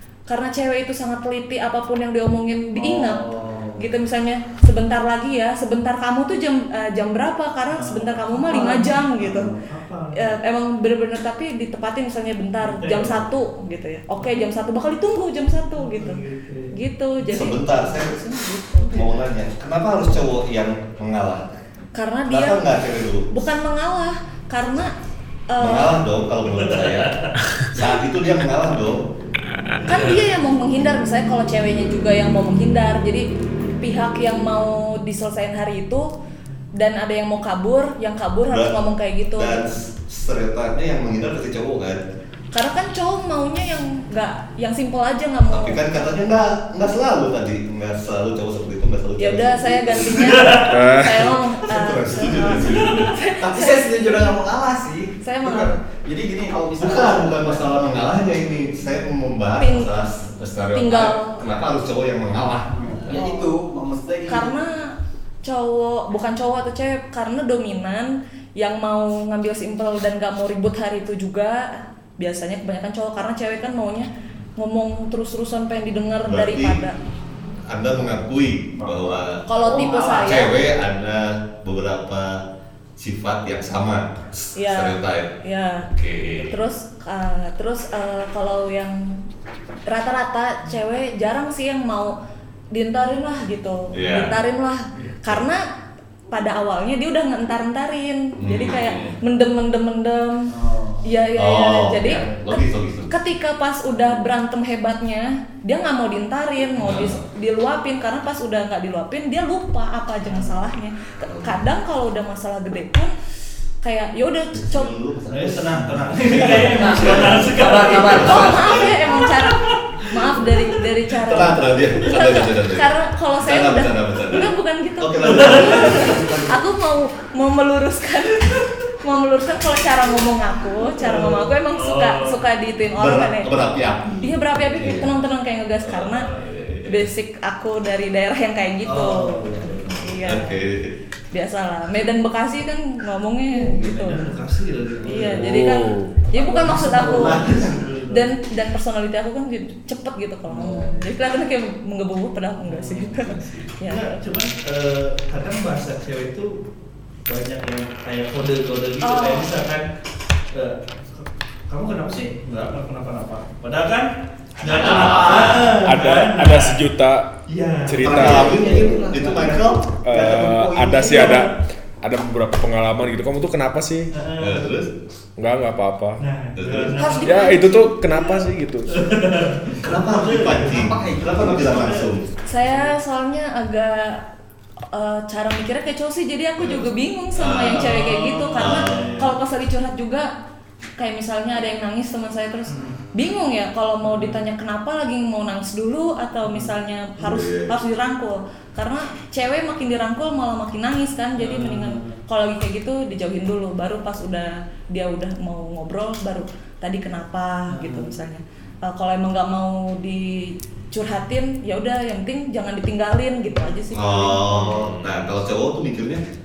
karena cewek itu sangat teliti apa pun yang diomongin diingat. Oh. gitu misalnya sebentar lagi ya sebentar kamu tuh jam uh, jam berapa? Karena sebentar kamu mah lima jam gitu Ya, emang bener-bener tapi ditepatin misalnya bentar jam satu gitu ya oke jam satu bakal ditunggu jam satu gitu gitu jadi Sebentar, saya gitu. mau nanya, kenapa harus cowok yang mengalah? karena dia Kenapa nggak cewek dulu? bukan mengalah karena uh, mengalah dong kalau menurut saya. Saat itu dia mengalah dong. kan dia yang mau menghindar misalnya kalau ceweknya juga yang mau menghindar jadi pihak yang mau diselesaikan hari itu dan ada yang mau kabur yang kabur harus Dan- ngomong kayak gitu Dan stereotipnya yang menghindar pasti cowok kan. karena kan cowok maunya yang nggak yang simpel aja nggak mau Tapi kan katanya nggak nggak selalu tadi, nggak selalu cowok seperti itu, nggak selalu. ya udah saya gantinya saya dari sini. Tapi saya setuju dengan mengalah sih. Saya mengalah. Jadi gini kalau Bukan, misalnya bukan masalah mengalahnya ini. Saya mau membahas Ting- masalah stereotip. tinggal- Kenapa harus cowok yang mengalah? ya itu maksudnya karena cowok bukan cowok atau cewek karena dominan yang mau ngambil simple dan gak mau ribut hari itu juga biasanya kebanyakan cowok karena cewek kan maunya ngomong terus-terusan pengen didengar Berarti daripada Anda mengakui bahwa kalau tipe saya cewek ada beberapa sifat yang sama Iya. stereotype. ya Oke. terus uh, terus uh, kalau yang rata-rata cewek jarang sih yang mau dientarin lah gitu Iya. dientarin lah karena pada awalnya dia udah ngentar-entarin jadi Hmm. kayak mendem mendem mendem Oh. iya iya iya. Oh, jadi ya. Logis, logis, logis. ketika pas udah berantem hebatnya dia nggak mau dientarin mau Nah. dis- diluapin karena pas udah nggak diluapin dia lupa apa aja masalahnya K- kadang kalau udah masalah gede pun kayak ya udah coba Eh, tenang, tenang. Kabar, sekali. kabar. Oh maaf ya emang cara maaf dari dari cara Tenang, tenang dia. Karena kalau saya Bercanda, udah bukan gitu Oke, lanjut. aku mau mau meluruskan mau meluruskan kalau cara ngomong aku cara ngomong aku emang suka Oh. suka diituin orang kan ya Ber- Berapi-api. iya berapi-api Iya. tenang-tenang kayak ngegas karena basic aku dari daerah yang kayak gitu Oh, iya Oke. biasalah Medan Bekasi kan ngomongnya gitu Medan Bekasi lagi. Iya, jadi kan Oh. ya bukan maksud aku dan dan personality aku kan jadi cepet gitu kalau ngomong. Jadi kelihatannya kayak menggebu-gebu padahal enggak sih. ya. Enggak, cuman eh, kadang bahasa cewek itu banyak yang kayak kode-kode gitu Oh. kayak misalkan eh, kamu kenapa sih? Enggak enggak kenapa-napa. Padahal kan kenapa. ada ada sejuta Iya. cerita Pernah ngalamin itu Michael? Eh, ada sih ada ada beberapa pengalaman gitu kamu tuh kenapa sih Ya, terus? Nggak nggak apa-apa Nah? Harus di- ya itu tuh kenapa sih gitu Kenapa harus dipancing? Kenapa nggak bilang langsung? Saya soalnya agak eh, cara mikirnya kayak cowok sih jadi aku juga bingung sama yang cewek kayak gitu karena Ah. kalau pas lagi curhat juga kayak misalnya ada yang nangis teman saya terus bingung ya kalau mau ditanya kenapa lagi mau nangis dulu atau misalnya harus Iya. harus dirangkul. Karena cewek makin dirangkul malah makin nangis kan jadi mendingan kalau lagi kayak gitu dijauhin dulu baru pas udah dia udah mau ngobrol baru tadi kenapa gitu misalnya. Eh, kalau emang nggak mau dicurhatin ya udah yang penting jangan ditinggalin gitu aja sih. Oh, nah kalau cowok tuh mikirnya